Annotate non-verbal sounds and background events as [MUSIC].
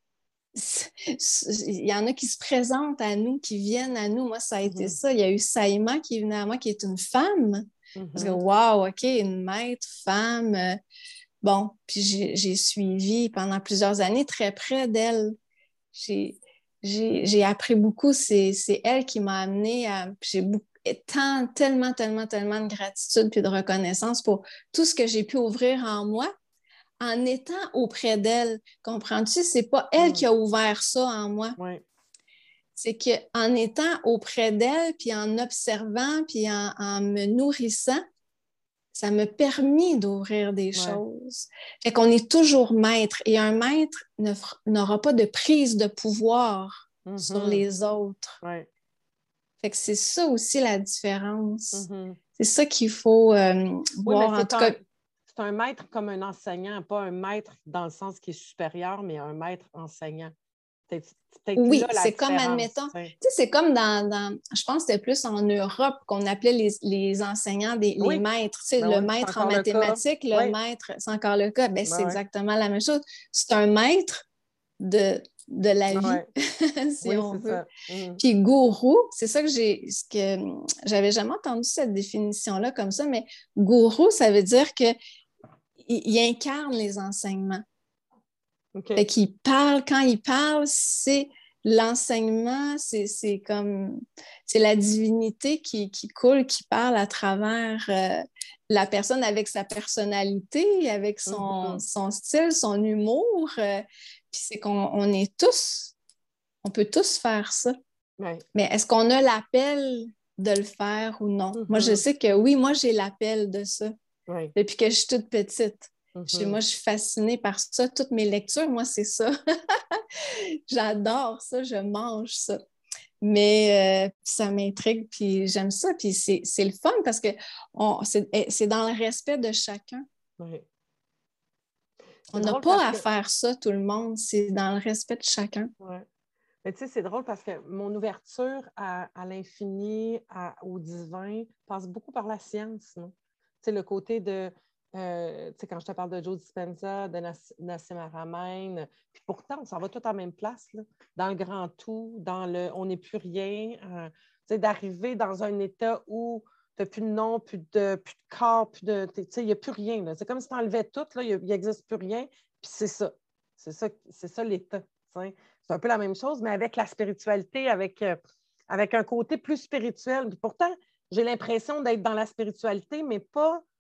il y en a qui se présentent à nous, qui viennent à nous. Moi, ça a été mm-hmm. ça. Il y a eu Saïma qui venait à moi, qui est une femme. Parce que, mm-hmm. wow, OK, une maître, femme. Euh, bon, puis j'ai suivi pendant plusieurs années très près d'elle. J'ai j'ai appris beaucoup. C'est elle qui m'a amené à. J'ai tant, tellement, tellement, tellement de gratitude puis de reconnaissance pour tout ce que j'ai pu ouvrir en moi en étant auprès d'elle. Comprends-tu? C'est pas elle qui a ouvert ça en moi. C'est qu'en étant auprès d'elle, puis en observant, puis en, me nourrissant, ça m'a permis d'ouvrir des choses. Fait qu'on est toujours maître et un maître n'aura pas de prise de pouvoir sur mm-hmm. les autres. Fait que c'est ça aussi la différence. Mm-hmm. C'est ça qu'il faut euh, voir. En tout cas, c'est un maître comme un enseignant, pas un maître dans le sens qui est supérieur, mais un maître enseignant. Oui, c'est comme, admettons, tu sais, c'est comme dans, je pense que c'était plus en Europe qu'on appelait les, les enseignants des les maîtres, tu sais, ben le maître en mathématiques, le, maître, c'est encore le cas, ben, c'est exactement la même chose. C'est un maître de, de la vie, [LAUGHS] si on veut. Mmh. Puis gourou, c'est ça que j'ai, ce que j'avais jamais entendu cette définition-là comme ça, mais gourou, ça veut dire que il incarne les enseignements. Fait parle, quand il parle, c'est l'enseignement, c'est comme, c'est la divinité qui, coule, qui parle à travers euh, la personne avec sa personnalité, avec son, mm-hmm. style, son humour. Euh, puis c'est qu'on est tous, on peut tous faire ça. Mais est-ce qu'on a l'appel de le faire ou non? Moi, je mm-hmm. sais que oui, moi, j'ai l'appel de ça. Depuis que je suis toute petite. Mm-hmm. Moi, je suis fascinée par ça. Toutes mes lectures, moi, c'est ça. [LAUGHS] J'adore ça, je mange ça. Mais euh, ça m'intrigue, puis j'aime ça. Puis c'est le fun parce que eh, c'est dans le respect de chacun. On n'a pas à faire ça, tout le monde. C'est dans le respect de chacun. Mais tu sais, c'est drôle parce que mon ouverture à, l'infini, au divin, passe beaucoup par la science. Tu sais, le côté de euh, quand je te parle de Joe Dispenza, de Nassim Aramein, puis pourtant, on s'en va tout en même place, dans le grand tout, dans le on n'est plus rien, euh, d'arriver dans un état où tu n'as plus de nom, plus de, plus de corps, plus de. Il n'y a plus rien. C'est comme si tu enlevais tout, il n'existe plus rien, puis c'est ça. C'est ça, ça l'état. C'est un peu la même chose, mais avec la spiritualité, avec, euh, avec un côté plus spirituel. pourtant, j'ai l'impression d'être dans la spiritualité, mais pas